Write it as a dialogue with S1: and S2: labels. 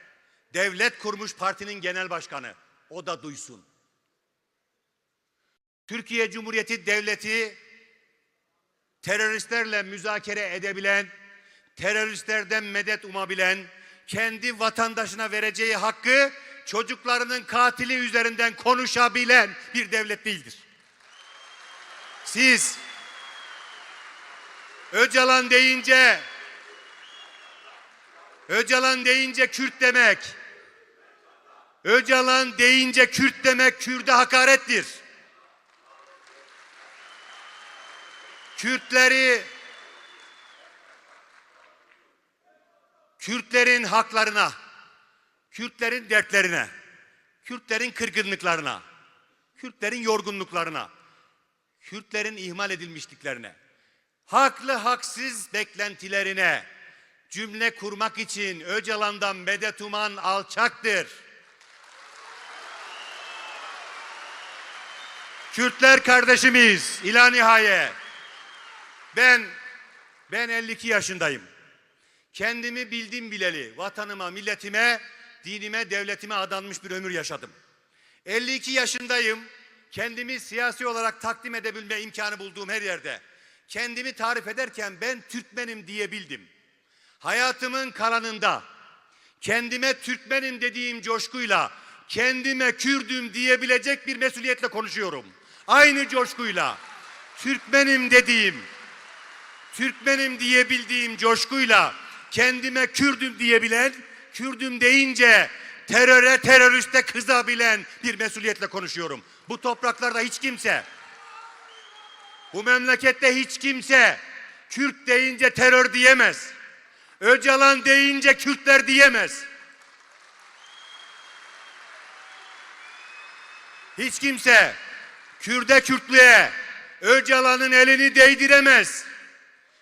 S1: Devlet kurmuş partinin genel başkanı. O da duysun. Türkiye Cumhuriyeti Devleti teröristlerle müzakere edebilen, teröristlerden medet umabilen, kendi vatandaşına vereceği hakkı çocuklarının katili üzerinden konuşabilen bir devlet değildir. Siz Öcalan deyince Öcalan deyince Kürt demek. Öcalan deyince Kürt demek Kürt'e hakarettir. Kürtleri Kürtlerin haklarına, Kürtlerin dertlerine, Kürtlerin kırgınlıklarına, Kürtlerin yorgunluklarına, Kürtlerin ihmal edilmişliklerine, haklı haksız beklentilerine cümle kurmak için Öcalan'dan medet uman alçaktır. Kürtler kardeşimiz ila nihaye. Ben ben 52 yaşındayım. Kendimi bildim bileli vatanıma, milletime, dinime, devletime adanmış bir ömür yaşadım. 52 yaşındayım. Kendimi siyasi olarak takdim edebilme imkanı bulduğum her yerde kendimi tarif ederken ben Türkmenim diyebildim. Hayatımın kalanında kendime Türkmenim dediğim coşkuyla kendime Kürdüm diyebilecek bir mesuliyetle konuşuyorum. Aynı coşkuyla Türkmenim dediğim Türkmenim diyebildiğim coşkuyla kendime Kürdüm diyebilen, Kürdüm deyince teröre teröriste kızabilen bir mesuliyetle konuşuyorum. Bu topraklarda hiç kimse, bu memlekette hiç kimse Kürt deyince terör diyemez. Öcalan deyince Kürtler diyemez. Hiç kimse Kürde Kürtlüğe Öcalan'ın elini değdiremez.